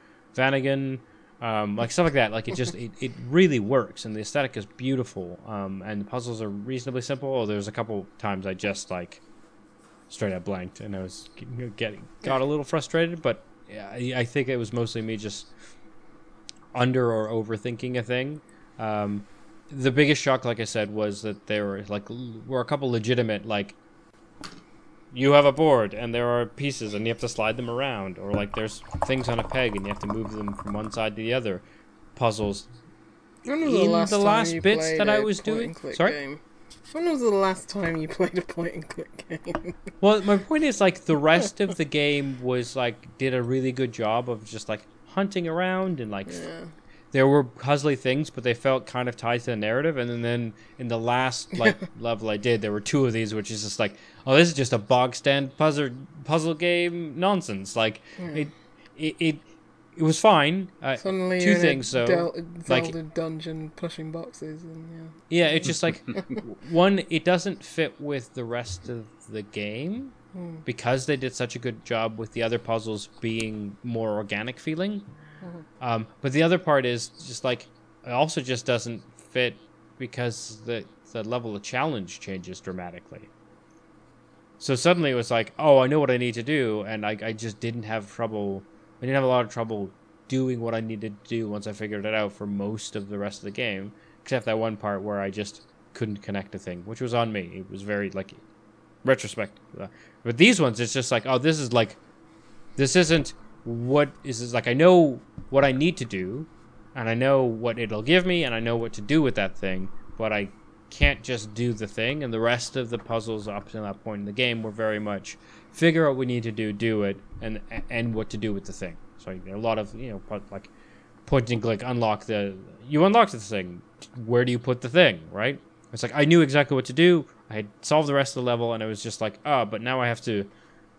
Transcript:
vanagon. Um, like stuff like that. Like it just it, it really works and the aesthetic is beautiful. Um, and the puzzles are reasonably simple oh, there's a couple times i just like straight up blanked and i was getting got a little frustrated but I, I think it was mostly me just under or overthinking a thing. Um, the biggest shock like i said was that there were like were a couple legitimate like you have a board and there are pieces and you have to slide them around or like there's things on a peg and you have to move them from one side to the other puzzles When was In the last, the last you bits that I was doing- Sorry? Game? When was the last time you played a point and click game? well my point is like the rest of the game was like did a really good job of just like hunting around and like yeah. there were puzzly things but they felt kind of tied to the narrative and then, then in the last like level i did there were two of these which is just like oh this is just a bog stand puzzle puzzle game nonsense like it, it it it was fine uh, Suddenly two you're in things a though Del- like- Zelda dungeon pushing boxes and Yeah, Yeah, it's just like one. It doesn't fit with the rest of the game because they did such a good job with the other puzzles being more organic feeling. Um, but the other part is just like it also just doesn't fit because the the level of challenge changes dramatically. So suddenly it was like, oh, I know what I need to do, and I, I just didn't have trouble. I didn't have a lot of trouble doing what I needed to do once I figured it out for most of the rest of the game, except that one part where I just couldn't connect a thing, which was on me. It was very like retrospect. Uh, But these ones, it's just like, oh, this is like, this isn't what is is like. I know what I need to do, and I know what it'll give me, and I know what to do with that thing, but I can't just do the thing. And the rest of the puzzles up to that point in the game were very much figure out what we need to do, do it, and and what to do with the thing. So a lot of you know put- like point and click, unlock the you unlock the thing. Where do you put the thing? Right? It's like I knew exactly what to do. I had solved the rest of the level, and it was just like, oh, but now I have to